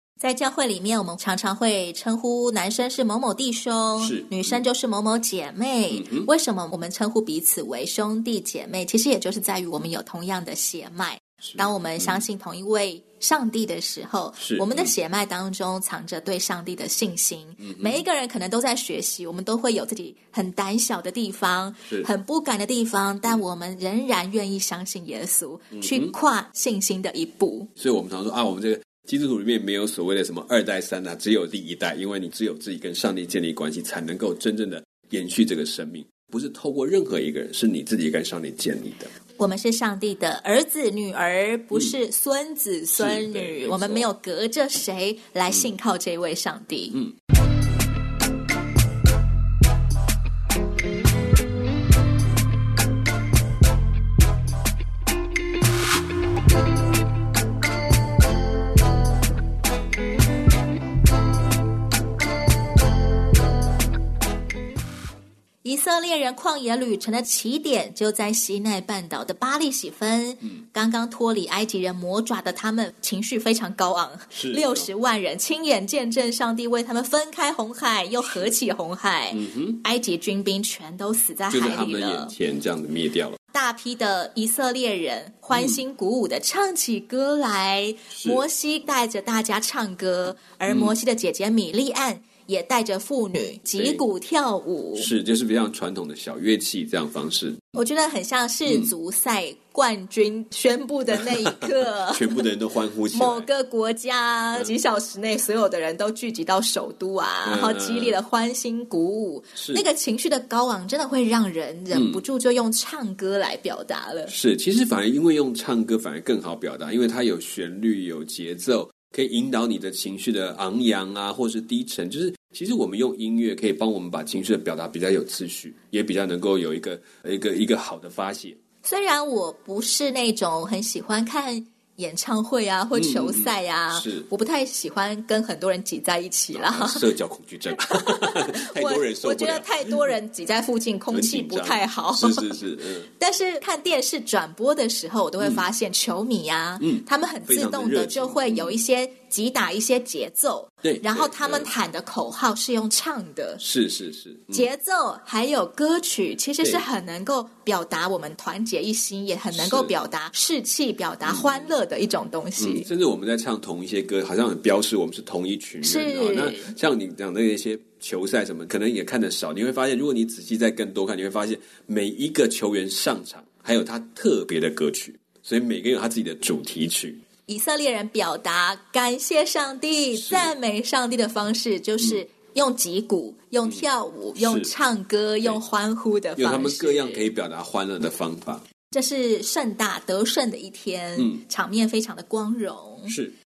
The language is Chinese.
在教会里面，我们常常会称呼男生是某某弟兄，是嗯女生就是某某姐妹。为什么我们称呼彼此为兄弟姐妹？其实也就是在于我们有同样的血脉。是嗯当我们相信同一位上帝的时候，是我们的嗯血脉当中藏着对上帝的信心。每一个人可能都在学习，我们都会有自己很胆小的地方是，很不敢的地方，但我们仍然愿意相信耶稣，嗯去跨信心的一步。所以我们常说啊，我们这个基督徒里面没有所谓的什么二代、三代，只有第一代，因为你只有自己跟上帝建立关系，才能够真正的延续这个生命，不是透过任何一个人，是你自己跟上帝建立的。我们是上帝的儿子女儿，不是孙子孙嗯是对没女。错我们没有隔着谁来信靠这位上帝。嗯以色列人旷野旅程的起点就在西奈半岛的巴利喜芬。嗯，刚刚脱离埃及人魔爪的他们，情绪非常高昂。是六十万人亲眼见证上帝为他们分开红海，又合起红海。嗯哼，埃及军兵全都死在海就里在了。他们的眼前这样子灭掉了。大批的以色列人欢欣鼓舞的唱起歌来，嗯是嗯摩西带着大家唱歌，而摩西的姐姐米利安也带着妇女击鼓跳舞。是，就是非常传统的小乐器这样方 式，，我觉得很像世足赛冠军宣布的那一刻 全部的人都欢呼起来。某个国家几小时内所有的人都聚集到首都啊，嗯然后激烈的欢欣鼓舞，是嗯那个情绪的高昂真的会让人忍不住就用唱歌来表达了。是，其实反而因为用唱歌反而更好表达，因为它有旋律、有节奏，可以引导你的情绪的昂扬啊，或是低沉。就是其实我们用音乐可以帮我们把情绪的表达比较有秩序，也比较能够有一个一个一个好的发泄。虽然我不是那种很喜欢看演唱会啊或球赛呀、嗯嗯嗯是我不太喜欢跟很多人挤在一起 啦。啊社交恐惧症，啊太多人我受我不觉了得，太多人挤在附 近，空很气紧不张太好。是是是，嗯， 但是看电视转播的时候，我都会发现球迷啊，嗯他们很自动非常的热的情嗯就会有一些击打一些节奏，对然后对他们嗯喊的口号是用唱的，是是是，嗯节奏还有歌曲，其实是对很能够表达我们团结一心，也很能够是表达士气、表达欢乐的一种东嗯西。甚至我们在唱同一些歌，好像很标示我们是同一群是人。哦那像你讲的那些球赛什么，可能也看得少。你会发现，如果你仔细再更多看，你会发现每一个球员上场还有他特别的歌曲，所以每个人有他自己的主题曲。以色列人表达感谢上帝、是嗯赞美上帝的方式，就是用击鼓、用跳舞、用唱歌、用欢呼的方式，有他们各样可以表达欢乐的方法。这是盛大得胜的一天，嗯场面非常的光荣。是，